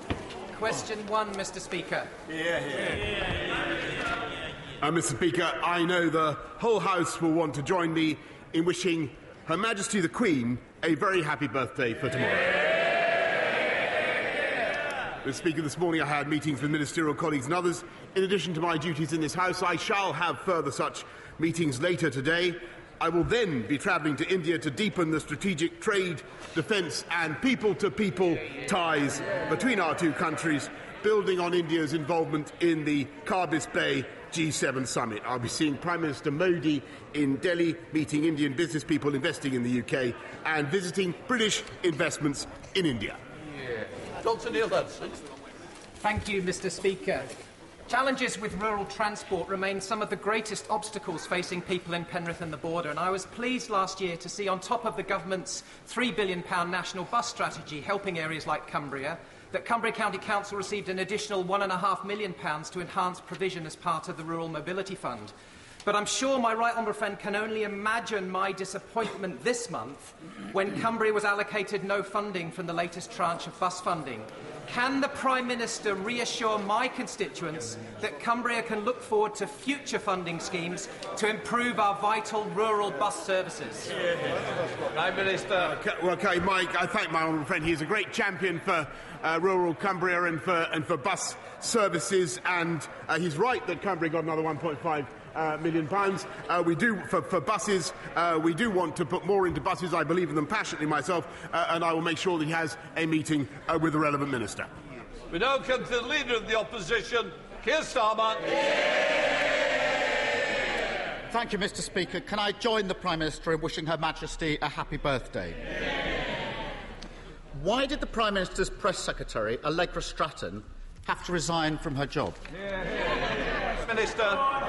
Question one, Mr Speaker. Yeah, Uh, Mr Speaker, I know the whole House will want to join me in wishing Her Majesty the Queen a very happy birthday for tomorrow. Mr Speaker, this morning I had meetings with ministerial colleagues and others. In addition to my duties in this House, I shall have further such meetings later today. I will then be travelling to India to deepen the strategic trade, defence and people-to-people ties between our two countries, building on India's involvement in the Carbis Bay G7 summit. I'll be seeing Prime Minister Modi in Delhi, meeting Indian business people investing in the UK, and visiting British investments in India. Dr Neil Hudson. Thank you, Mr Speaker. Challenges with rural transport remain some of the greatest obstacles facing people in Penrith and the border, and I was pleased last year to see, on top of the government's £3 billion national bus strategy helping areas like Cumbria, that Cumbria County Council received an additional £1.5 million to enhance provision as part of the Rural Mobility Fund. But I'm sure my right honourable friend can only imagine my disappointment this month when Cumbria was allocated no funding from the latest tranche of bus funding. Can the Prime Minister reassure my constituents that Cumbria can look forward to future funding schemes to improve our vital rural bus services? Prime Minister. Okay, well, okay, Mike, I thank my honourable friend. He's a great champion for uh, rural Cumbria and for, and for bus services, and uh, he's right that Cumbria got another 1.5 uh, million pounds. Uh, we do for, for buses. Uh, we do want to put more into buses. I believe in them passionately myself, uh, and I will make sure that he has a meeting uh, with the relevant minister. We now come to the Leader of the Opposition, Keir Starmer. Thank you, Mr. Speaker. Can I join the Prime Minister in wishing Her Majesty a happy birthday? Why did the Prime Minister's press secretary, Allegra Stratton, have to resign from her job? Minister.